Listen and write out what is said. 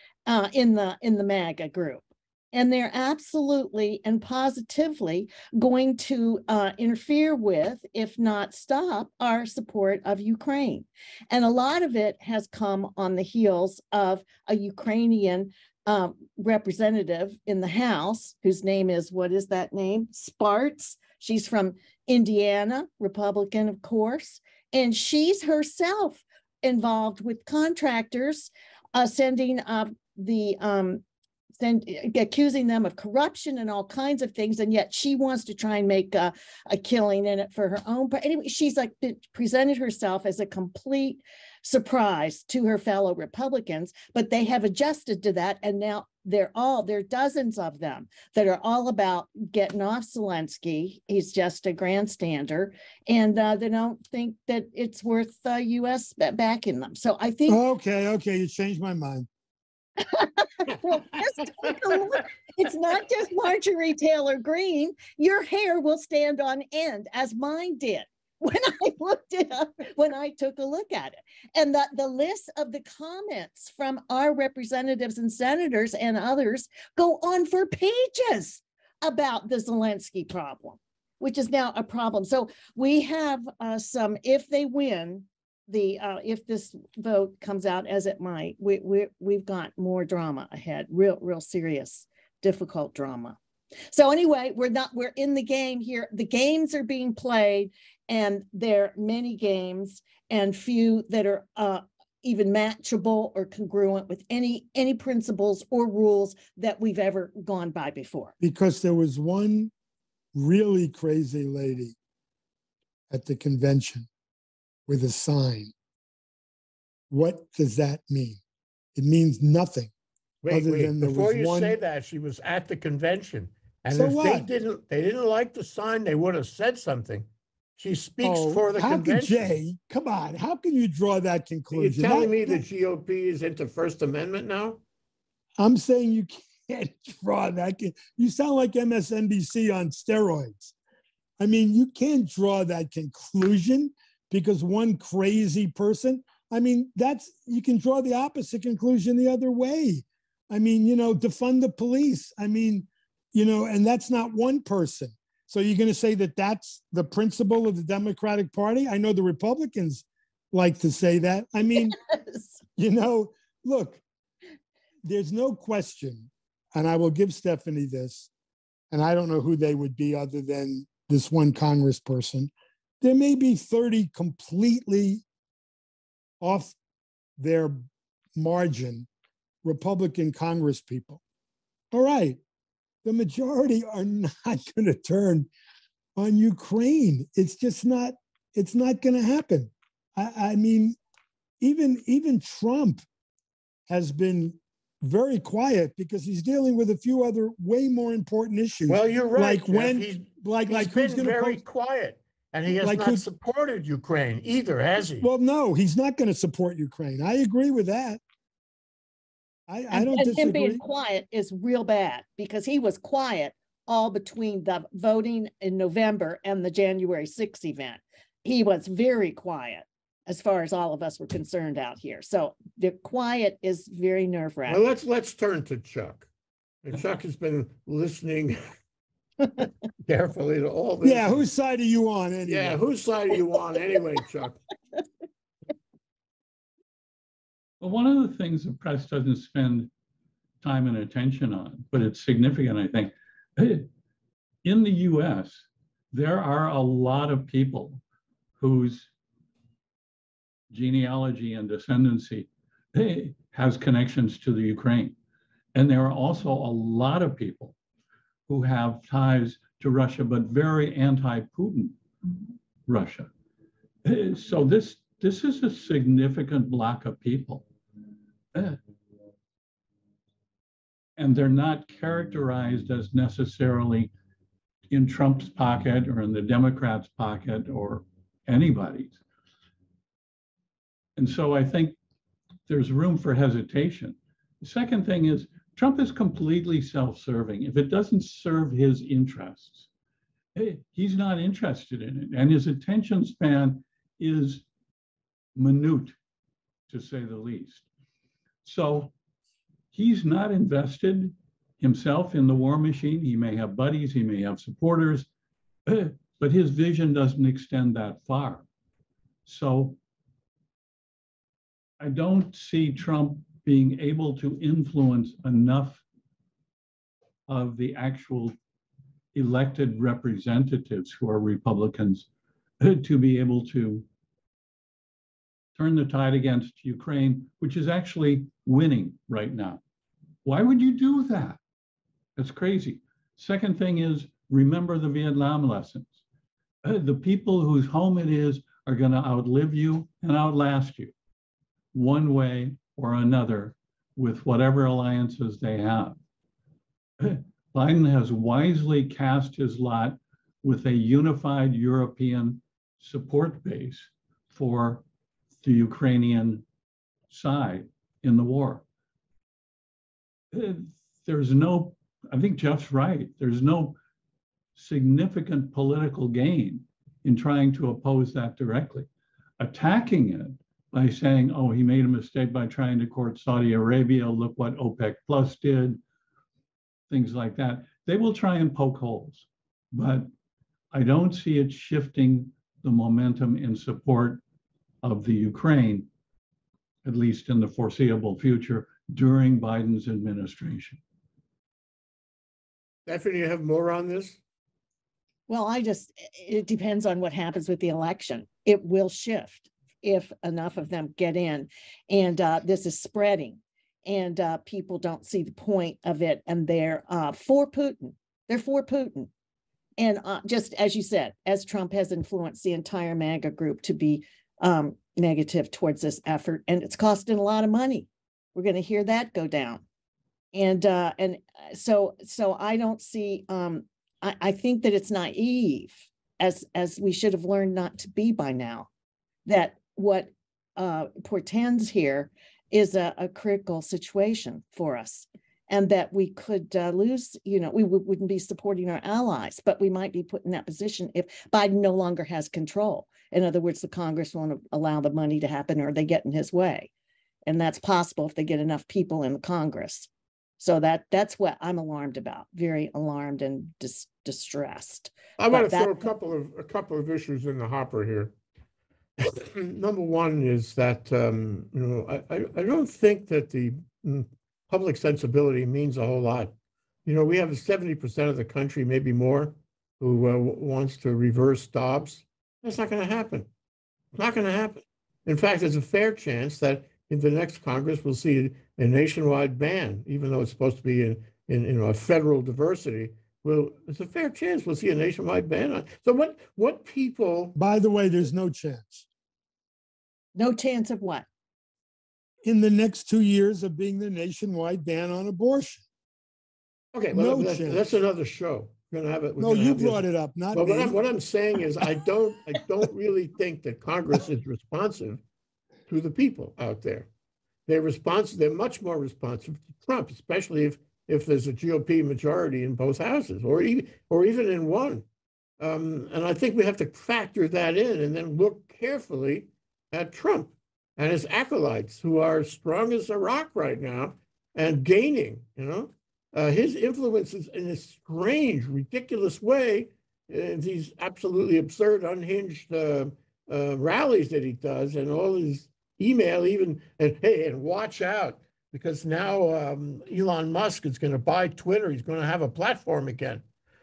uh, in the in the MAGA group, and they're absolutely and positively going to uh, interfere with, if not stop, our support of Ukraine. And a lot of it has come on the heels of a Ukrainian um, representative in the House whose name is what is that name? Spartz. She's from Indiana, Republican, of course, and she's herself involved with contractors uh, sending up the um, send, accusing them of corruption and all kinds of things, and yet she wants to try and make a, a killing in it for her own. But anyway, she's like been- presented herself as a complete surprise to her fellow Republicans, but they have adjusted to that, and now they're all there are dozens of them that are all about getting off Zelensky. He's just a grandstander, and uh, they don't think that it's worth uh, U.S. backing them. So I think Okay, okay, you changed my mind. Just take a look. it's not just Marjorie Taylor Greene. Your hair will stand on end, as mine did when I looked it up, when I took a look at it. And the, the list of the comments from our representatives and senators and others go on for pages about the Zelensky problem, which is now a problem. So we have uh, some, if they win, the, uh, if this vote comes out as it might, we, we, we've got more drama ahead, real, real serious, difficult drama. So anyway, we're not, we're in the game here. The games are being played and there are many games and few that are, uh, even matchable or congruent with any, any principles or rules that we've ever gone by before. Because there was one really crazy lady at the convention with a sign. What does that mean? It means nothing. Wait, Other wait, before you say that, she was at the convention. And So if they didn't, they didn't like the sign, they would have said something. She speaks Oh, for the how convention. Jay, come on, how can you draw that conclusion? You're telling That- me the GOP is into First Amendment now? I'm saying you can't draw that. You sound like MSNBC on steroids. I mean, you can't draw that conclusion because one crazy person. I mean, that's you can draw the opposite conclusion the other way. I mean, you know, defund the police. I mean, you know, and that's not one person. So you're going to say that that's the principle of the Democratic Party? I know the Republicans like to say that. I mean, you know, look, there's no question, and I will give Stephanie this, and I don't know who they would be other than this one congressperson. There may be 30 completely off their margin Republican Congress people. All right, the majority are not going to turn on Ukraine. It's just not. It's not going to happen. I, I mean, even even Trump has been very quiet because he's dealing with a few other way more important issues. Well, you're right. Like when- Jeff. He's, like he's like who's been going to very quiet and he has like not who's- supported Ukraine either, has he? Well, no, he's not going to support Ukraine. I agree with that. I, I don't and him being quiet is real bad because he was quiet all between the voting in November and the January sixth event. He was very quiet as far as all of us were concerned out here. So the quiet is very nerve Well, wracking. let's, let's turn to Chuck. And Chuck has been listening carefully to all this. Yeah, whose side are you on anyway? Yeah, whose side are you on anyway, Chuck? Well, one of the things the press doesn't spend time and attention on, but it's significant, I think. In the US, there are a lot of people whose genealogy and descendancy has connections to the Ukraine. And there are also a lot of people who have ties to Russia, but very anti-Putin Russia. So this, this is a significant block of people. And they're not characterized as necessarily in Trump's pocket or in the Democrats' pocket or anybody's. And so I think there's room for hesitation. The second thing is Trump is completely self-serving. If it doesn't serve his interests, eh, he's not interested in it. And his attention span is minute, to say the least. So he's not invested himself in the war machine. He may have buddies, he may have supporters, but his vision doesn't extend that far. So I don't see Trump being able to influence enough of the actual elected representatives who are Republicans to be able to turn the tide against Ukraine, which is actually winning right now. Why would you do that? That's crazy. Second thing is remember the Vietnam lessons. The people whose home it is are going to outlive you and outlast you one way or another with whatever alliances they have. Biden has wisely cast his lot with a unified European support base for the Ukrainian side in the war. There's no, I think Jeff's right, there's no significant political gain in trying to oppose that directly. Attacking it by saying, oh, he made a mistake by trying to court Saudi Arabia, look what OPEC Plus did, things like that. They will try and poke holes, but I don't see it shifting the momentum in support of the Ukraine, at least in the foreseeable future during Biden's administration. Stephanie, you have more on this? Well, I just, it depends on what happens with the election. It will shift if enough of them get in. And uh, this is spreading and uh, people don't see the point of it and they're uh, for Putin. They're for Putin. And uh, just as you said, as Trump has influenced the entire MAGA group to be um, negative towards this effort, and it's costing a lot of money. We're going to hear that go down. And uh, and uh, so so I don't see um, I, I think that it's naive, as, as we should have learned not to be by now. That what uh, portends here is a, a critical situation for us. And that we could uh, lose, you know, we wou- wouldn't be supporting our allies, but we might be put in that position if Biden no longer has control. In other words, the Congress won't allow the money to happen or they get in his way. And that's possible if they get enough people in the Congress. So that, that's what I'm alarmed about, very alarmed and dis- distressed. I want to throw a couple of, a couple of issues in the hopper here. Number one is that, um, you know, I, I, don't think that the mm, public sensibility means a whole lot. You know, we have seventy percent of the country, maybe more, who uh, wants to reverse Dobbs. That's not gonna happen. It's not gonna happen. In fact, there's a fair chance that in the next Congress, we'll see a nationwide ban, even though it's supposed to be in, in, you know, a federal diversity. Well, there's a fair chance we'll see a nationwide ban on. So what, what people, By the way, there's no chance No chance of what? in the next two years of being the nationwide ban on abortion. okay, well, No that's, chance. that's another show. We're gonna have it. we're No, you have this- brought it up, not But what I'm, what I'm saying is, I don't, I don't really think that Congress is responsive to the people out there. They're responsive, they're much more responsive to Trump, especially if, if there's a GOP majority in both houses, or even, or even in one. Um, and I think we have to factor that in and then look carefully at Trump and his acolytes, who are strong as a rock right now and gaining, you know? Uh, his influence is in a strange, ridiculous way and these absolutely absurd, unhinged uh, uh, rallies that he does, and all his email, even and hey, and watch out because now um, Elon Musk is going to buy Twitter. He's going to have a platform again.